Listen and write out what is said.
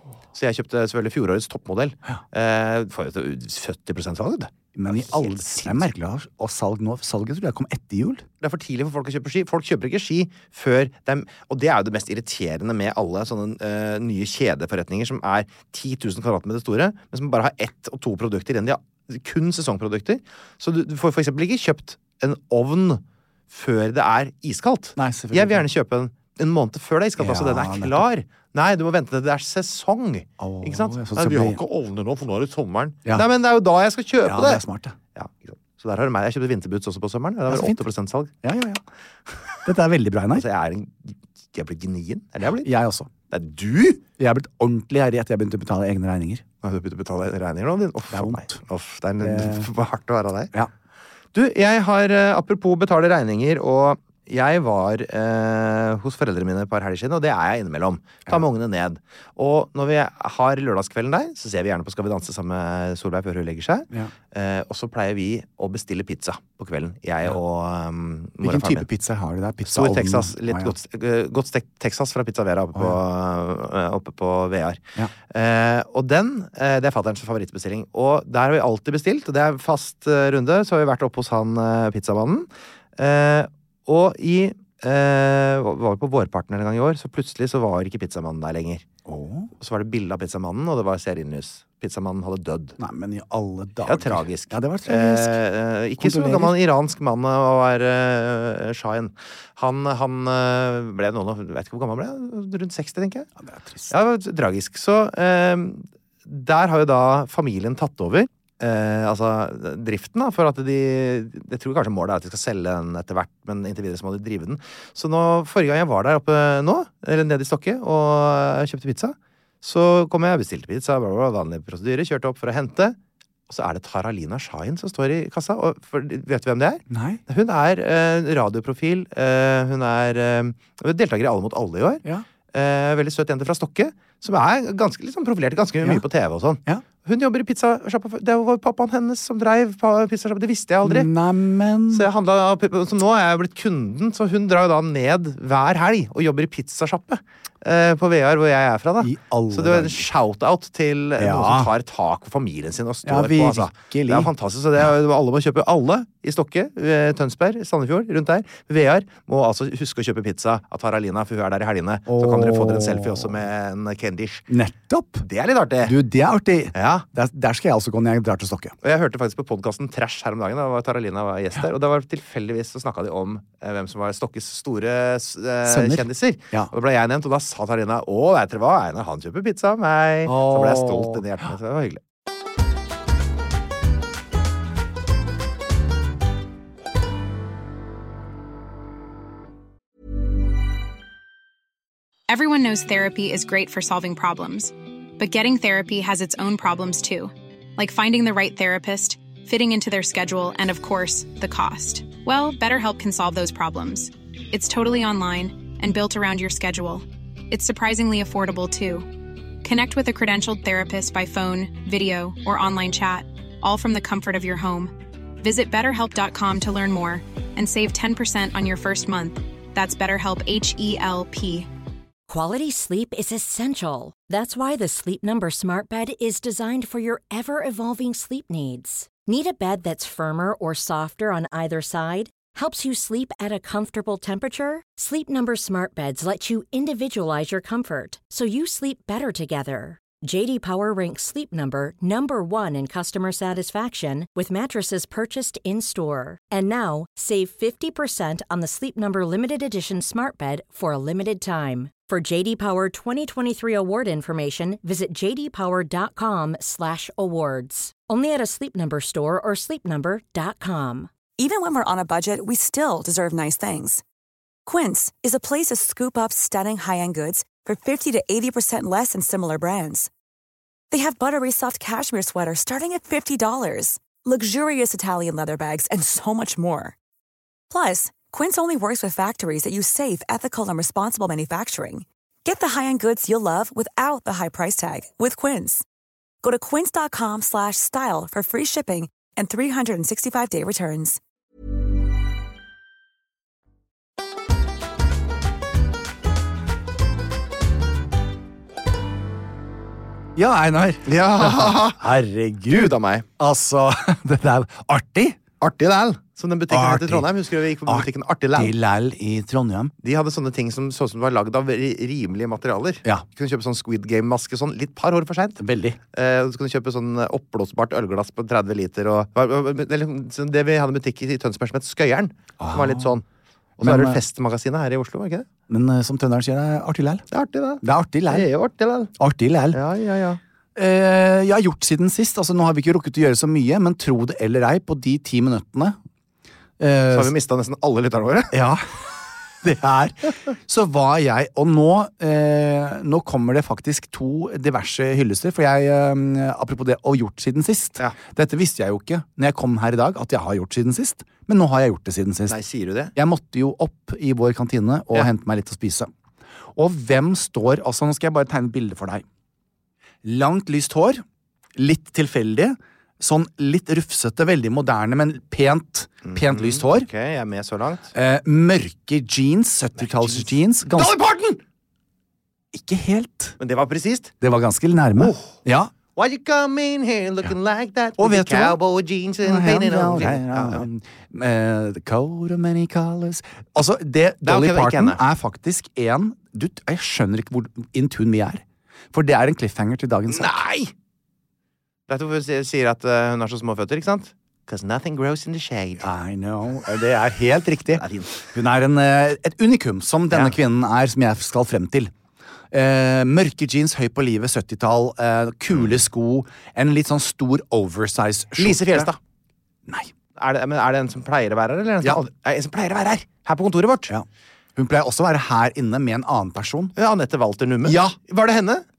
Så jeg kjøpte selvfølgelig fjorårets toppmodell. Eh, for 70 salg. Men i helt alle, det er merkelig å ha- å salg nå. Salget tror jeg kom etter jul. Det er for tidlig for folk å kjøpe ski. Folk kjøper ikke ski før de Og det er jo det mest irriterende med alle sånne eh, nye kjedeforretninger som er 10 000 kvadratmeter store, men som bare har ett og to produkter igjen. De har kun sesongprodukter. Så du, du får for eksempel ikke kjøpt en ovn før det er iskaldt. Nei, selvfølgelig Jeg vil gjerne kjøpe den en måned før det er iskaldt, altså Ja, den er nettopp. klar. Nei, du må vente til det er sesong. Åh, ikke sant? jeg synes Nei, det vi har blir- ikke ovner nå, for nå er det sommeren. Ja. Nei, men det er jo da jeg skal kjøpe Ja, det! det er smart, det. Ja, ikke sant. Så der har du meg. Jeg kjøpte vinterboots også på sommeren. og Ja, Det så var fint. 8 salg. Ja, ja, ja. Dette er veldig bra, Einar. Altså, jeg er en Jeg blir gnien. Er det jeg blir? Jeg også. Det er du! Jeg er blitt ordentlig gjerrig etter jeg begynte å betale egne regninger. Nå har du begynt å betale regninger nå, din. Uff, Det er vondt. nei. Uff, det er en, Det- var hardt å være deg. Ja. Du, jeg har eh, Apropos betale regninger og jeg var eh, hos foreldrene mine et par helger siden, og det er jeg innimellom. Ta med ungene ned. Og når vi har lørdagskvelden der, så ser vi gjerne på Skal vi danse sammen med Solveig før hun legger seg. Ja. Eh, og så pleier vi å bestille pizza på kvelden, jeg og um, mor og Hvilken faren type min. pizza har du der? Pizza Stor ovn? Texas. Litt Å, ja. godt, ste- eh, godt stekt Texas fra Pizza Vera oppe på, eh, oppe på VR. Ja. Eh, og den eh, Det er fatterns favorittbestilling. Og der har vi alltid bestilt, og det er fast eh, runde. Så har vi vært oppe hos han eh, pizzamannen. Eh, og i eh, Var på vårparten en gang i år, så plutselig så var ikke pizzamannen der lenger. Å, Og så var det bilde av pizzamannen, og det var stearinlys. Pizzamannen hadde dødd. Nei, men i alle dager. Ja, tragisk. Ja, det var tragisk. Eh, eh, ikke så Kondolerer. gammel iransk mann eh, og er eh, shine. Han, han eh, ble noen og Vet ikke hvor gammel han ble? Rundt 60, tenker jeg. Ja, det er trist. Ja, det var tragisk. Så eh, der har jo da familien tatt over. Eh, altså driften, da, for at de Jeg tror kanskje målet er at de skal selge den etter hvert, men inntil videre så må de drive den. Så nå, forrige gang jeg var der oppe nå, eller nede i Stokke, og eh, kjøpte pizza, så kom jeg og bestilte pizza, bla, bla, bla, vanlig prosedyre, kjørte opp for å hente, og så er det Taralina Shahin som står i kassa, og for, vet du hvem det er? Nei. Hun er eh, radioprofil, eh, hun er eh, deltaker i Alle mot alle i år. Ja. Eh, veldig søt jente fra Stokke, som er ganske liksom, profilert ganske mye på TV og sånn. Ja. Hun jobber i pizzasjappa. før- Det var pappaen hennes som dreiv pa- pizzasjappa. Det visste jeg Mm. aldri. Neimen Så, jeg handla, av pi- så nå er jeg blitt kunden, så hun drar jo da ned hver helg og jobber i pizzasjappe eh, på VR, hvor jeg er fra. da I alle Så det var en dager. shout-out til eh, Ja. noen som tar tak for familien sin og Ja, står på. Altså. Det virkelig. er fantastisk. Så det er, alle må kjøpe. Alle i Stokke, eh, Tønsberg, Sandefjord, rundt der. VR må altså huske å kjøpe pizza av Taralina, for hun er der i helgene. Så kan dere få dere en selfie også med en candish. Nettopp! Det er litt artig. Du, det er artig! Ja. Der, der skal jeg også gå når jeg drar til Stokke. Og jeg hørte faktisk på podkasten Trash her om dagen. Da var Taralina var gjest der. Og da var tilfeldigvis så snakka de om eh, hvem som var Stokkes store eh, Sønner. kjendiser. Ja. Og da ble jeg nevnt, og da sa Taralina å, vet dere hva, Einar han kjøper pizza av meg. Så ble jeg stolt inni hjertet mitt. så Det var hyggelig. Everyone knows therapy is great for solving problems, but getting therapy has its own problems too, like finding the right therapist, fitting into their schedule, and of course, the cost. Well, BetterHelp can solve those problems. It's totally online and built around your schedule. It's surprisingly affordable too. Connect with a credentialed therapist by phone, video, or online chat, all from the comfort of your home. Visit betterhelp.com to learn more and save 10% on your first month. That's BetterHelp H E L P. Quality sleep is essential. That's why the Sleep Number Smart Bed is designed for your ever evolving sleep needs. Need a bed that's firmer or softer on either side? Helps you sleep at a comfortable temperature? Sleep Number Smart Beds let you individualize your comfort so you sleep better together. JD Power ranks Sleep Number number 1 in customer satisfaction with mattresses purchased in-store. And now, save 50% on the Sleep Number limited edition Smart Bed for a limited time. For JD Power 2023 award information, visit jdpower.com/awards. Only at a Sleep Number store or sleepnumber.com. Even when we're on a budget, we still deserve nice things. Quince is a place to scoop up stunning high end goods for 50 to 80% less than similar brands. They have buttery soft cashmere sweaters starting at $50, luxurious Italian leather bags, and so much more. Plus, Quince only works with factories that use safe, ethical, and responsible manufacturing. Get the high-end goods you'll love without the high price tag with Quince. Go to quince.com/style slash style for free shipping and 365-day returns. Ja, Einar. Ah, Ja! Herregud. Gud av meg. Altså, det der Artig! Artig læl, som den butikken het i Artig. Trondheim. Husker du vi gikk på butikken Artig læl? Lal i Trondheim. De hadde sånne ting som så ut som det var lagd av ri- rimelige materialer. Ja. Du kunne kjøpe sånn Squid Game-maske sånn litt par år for seint. Veldig. Eh, og så kunne du kjøpe sånn eh, oppblåsbart ølglass på 30 liter og eller, sånn Det vi hadde i butikk i Tønsberg som het Skøyeren. Som var litt sånn. Og så Men, er det eh, Festmagasinet her i Oslo, var det ikke det? Men eh, som trønderen sier, det er artig lal. Det er artig, det. Det er artig Det lal. er jo artig, det. Artig lal. Ja, ja, ja. Eh, jeg har gjort siden sist. Altså, nå har vi ikke rukket å gjøre så mye, men tro det eller ei, på de ti minuttene Så eh, har vi mista nesten alle lytterne våre. Ja, det er Så var jeg Og nå, eh, nå kommer det faktisk to diverse hyllester. For jeg, eh, apropos det å gjort siden sist Ja. Dette visste jeg jo ikke når jeg kom her i dag, at jeg har gjort siden sist. Men nå har jeg gjort det siden sist. Nei, sier du det? Jeg måtte jo opp i vår kantine og Ja. hente meg litt å spise. Og hvem står Altså, nå skal jeg bare tegne et bilde for deg. Langt, lyst hår. Litt tilfeldig. Sånn litt rufsete, veldig moderne, men pent, pent lyst hår. Mhm, Ok, jeg er med så langt. Eh, mørke jeans, 70-talls jeans. Dolly Ganske, Parton! ikke helt. Men det var presist. Det var ganske nærme. Oh. Ja. Why you come in here looking like that Og with vet the du hva? cowboy jeans and painted on Ja, ja. Eh, The coat of many colors Altså, det er ok, Dolly det er ikke Parton henne. er faktisk en du, Jeg skjønner ikke hvor in tune vi er. For det er en cliffhanger til dagens sak. Nei! Vet du hvorfor hun sier- sier at eh, hun har så små føtter, ikke sant? Because nothing grows in the shade. I know. Det er helt riktig. er fin. Hun er en, eh, et unikum, som denne Ja. kvinnen er, som jeg skal frem til. Eh, mørke jeans, høy på livet, 70-tall, eh, kule sko, en litt sånn stor oversize skjorte. Mm. Lise Fjelstad. Nei. Er det, men er det en som pleier å være her, eller? En som, Ja. Altså, aldri- Nei, en som pleier å være her! Her på kontoret vårt. Ja. Hun pleier også å være her inne med en annen person. Ja, Eh, Anette Walter Numme. Ja. Var det henne?